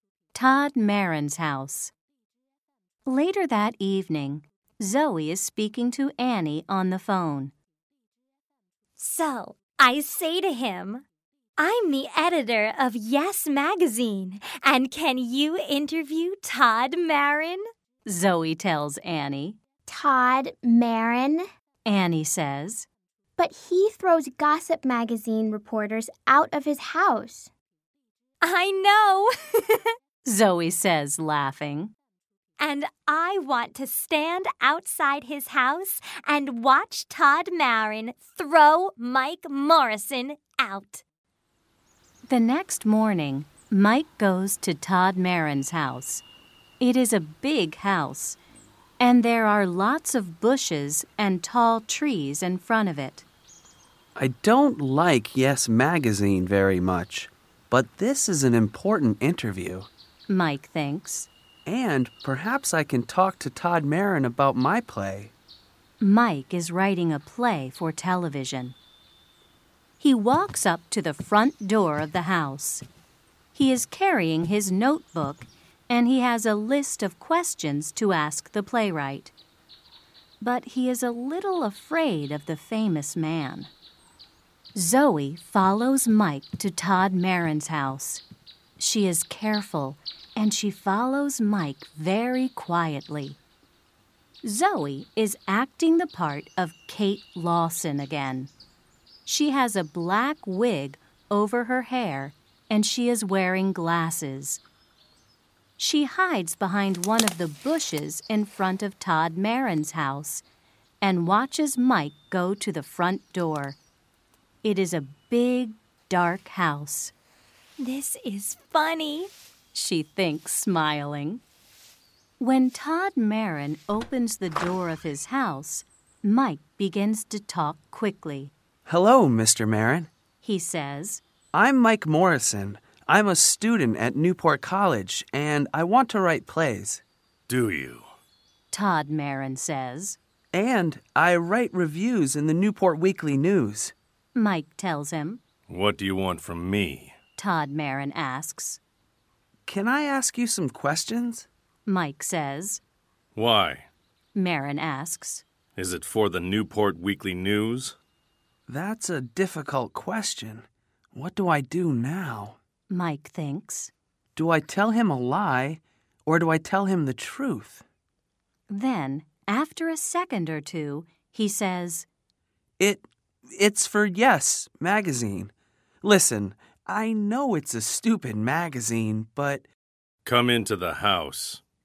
Todd Marin's House. Later that evening, Zoe is speaking to Annie on the phone. So I say to him, I'm the editor of Yes Magazine, and can you interview Todd Marin? Zoe tells Annie. Todd Marin? Annie says, But he throws gossip magazine reporters out of his house. I know! Zoe says, laughing. and I want to stand outside his house and watch Todd Marin throw Mike Morrison out. The next morning, Mike goes to Todd Marin's house. It is a big house, and there are lots of bushes and tall trees in front of it. I don't like Yes Magazine very much, but this is an important interview. Mike thinks. And perhaps I can talk to Todd Marin about my play. Mike is writing a play for television. He walks up to the front door of the house. He is carrying his notebook and he has a list of questions to ask the playwright. But he is a little afraid of the famous man. Zoe follows Mike to Todd Marin's house. She is careful and she follows Mike very quietly. Zoe is acting the part of Kate Lawson again. She has a black wig over her hair and she is wearing glasses. She hides behind one of the bushes in front of Todd Marin's house and watches Mike go to the front door. It is a big, dark house, This is funny. she thinks, smiling. When Todd Marin opens the door of his house, Mike begins to talk quickly. Hello, Mr. Marin. He says, I'm Mike Morrison. I'm a student at Newport College, and I want to write plays. Do you? Todd Marin says, And I write reviews in the Newport Weekly News. Mike tells him, What do you want from me? Todd Marin asks, Can I ask you some questions? Mike says, Why? Marin asks, Is it for the Newport Weekly News? That's a difficult question. What do I do now? Mike thinks. Do I tell him a lie, or do I tell him the truth? Then, after a second or two, he says, It it's for Yes magazine. Listen, I know it's a stupid magazine, but Come into the house.